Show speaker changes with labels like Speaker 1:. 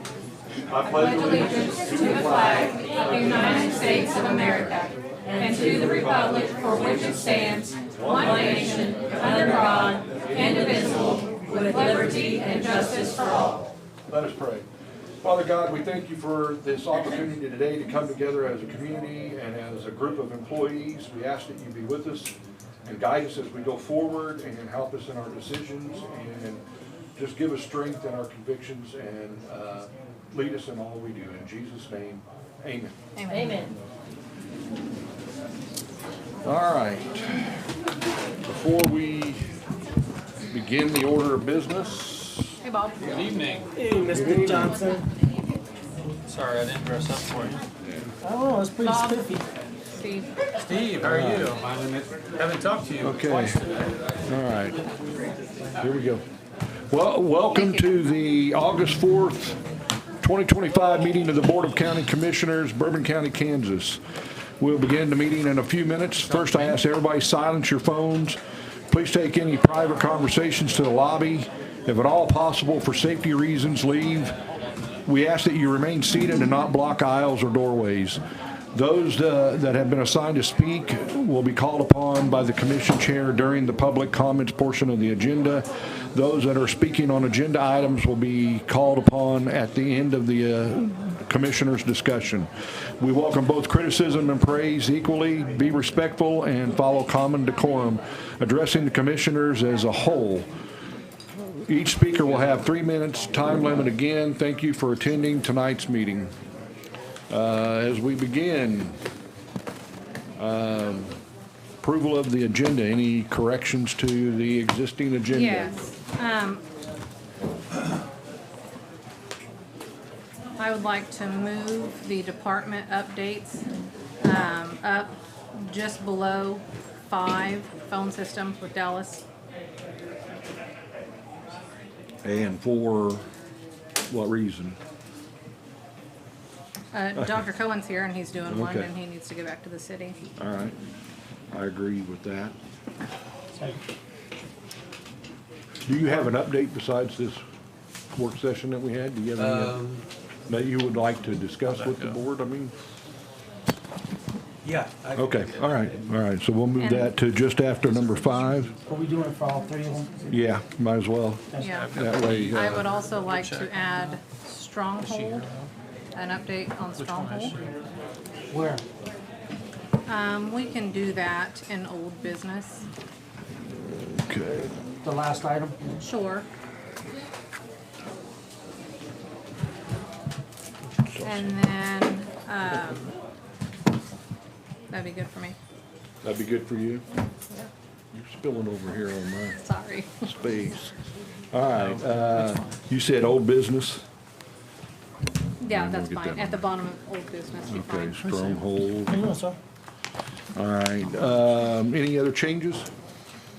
Speaker 1: I pledge allegiance
Speaker 2: allegiance to the flag of the United States of America and to the republic for which it stands, one nation, under God, indivisible, with liberty and justice for all.
Speaker 1: Let us pray. Father God, we thank you for this opportunity today to come together as a community and as a group of employees. We ask that you be with us and guide us as we go forward and help us in our decisions and just give us strength in our convictions and uh, lead us in all we do. In Jesus' name, amen.
Speaker 2: Amen.
Speaker 1: All right. Before we begin the order of business,
Speaker 2: Hey, Bob.
Speaker 3: Good evening.
Speaker 4: Hey, Mr. Johnson.
Speaker 3: Sorry, I didn't dress up for you.
Speaker 4: I don't know, it's Oh, pretty
Speaker 2: Bob.
Speaker 4: spiffy.
Speaker 2: Steve.
Speaker 3: Steve, how are you? I haven't talked to you
Speaker 1: Okay.
Speaker 3: twice today.
Speaker 1: all right, here we go. Well, welcome to the August 4th, 2025 meeting of the Board of County Commissioners, Bourbon County, Kansas. We'll begin the meeting in a few minutes. First, I ask everybody silence your phones. Please take any private conversations to the lobby. If at all possible, for safety reasons, leave. We ask that you remain seated and not block aisles or doorways. Those uh, that have been assigned to speak will be called upon by the commission chair during the public comments portion of the agenda. Those that are speaking on agenda items will be called upon at the end of the uh, commissioner's discussion. We welcome both criticism and praise equally. Be respectful and follow common decorum, addressing the commissioners as a whole. Each speaker will have three minutes, time limit again. Thank you for attending tonight's meeting. Uh, As we begin, um, approval of the agenda, any corrections to the existing agenda?
Speaker 2: Yes. um, I would like to move the department updates um, up just below five, phone system with Dallas.
Speaker 1: And for what reason?
Speaker 2: Uh, Dr. Cohen's here and he's doing one
Speaker 1: Okay.
Speaker 2: and he needs to go back to the city.
Speaker 1: All right, I agree with that. Do you have an update besides this work session that we had? Do you have any
Speaker 5: Um,
Speaker 1: that you would like to discuss with the board? I mean.
Speaker 5: yeah. I-
Speaker 1: Okay, all right, all right, so we'll move
Speaker 2: And-
Speaker 1: that to just after number five.
Speaker 4: Are we doing it for all three of them?
Speaker 1: Yeah, might as well,
Speaker 2: Yeah.
Speaker 1: that way.
Speaker 2: I
Speaker 1: uh,
Speaker 2: would also like to add Stronghold, an update on Stronghold.
Speaker 4: Where?
Speaker 2: Um, we can do that in old business,
Speaker 1: okay.
Speaker 4: The last item?
Speaker 2: sure. And then, um, that'd be good for me,
Speaker 1: That'd be good for you? You're spilling over here on my
Speaker 2: sorry.
Speaker 1: space. All right, uh, you said old business?
Speaker 2: Yeah,
Speaker 1: we'll
Speaker 2: that's
Speaker 1: get
Speaker 2: fine,
Speaker 1: that
Speaker 2: at the bottom of old business, you
Speaker 1: Okay,
Speaker 2: find.
Speaker 1: stronghold,
Speaker 4: I know, sir.
Speaker 1: all right, um, any other changes?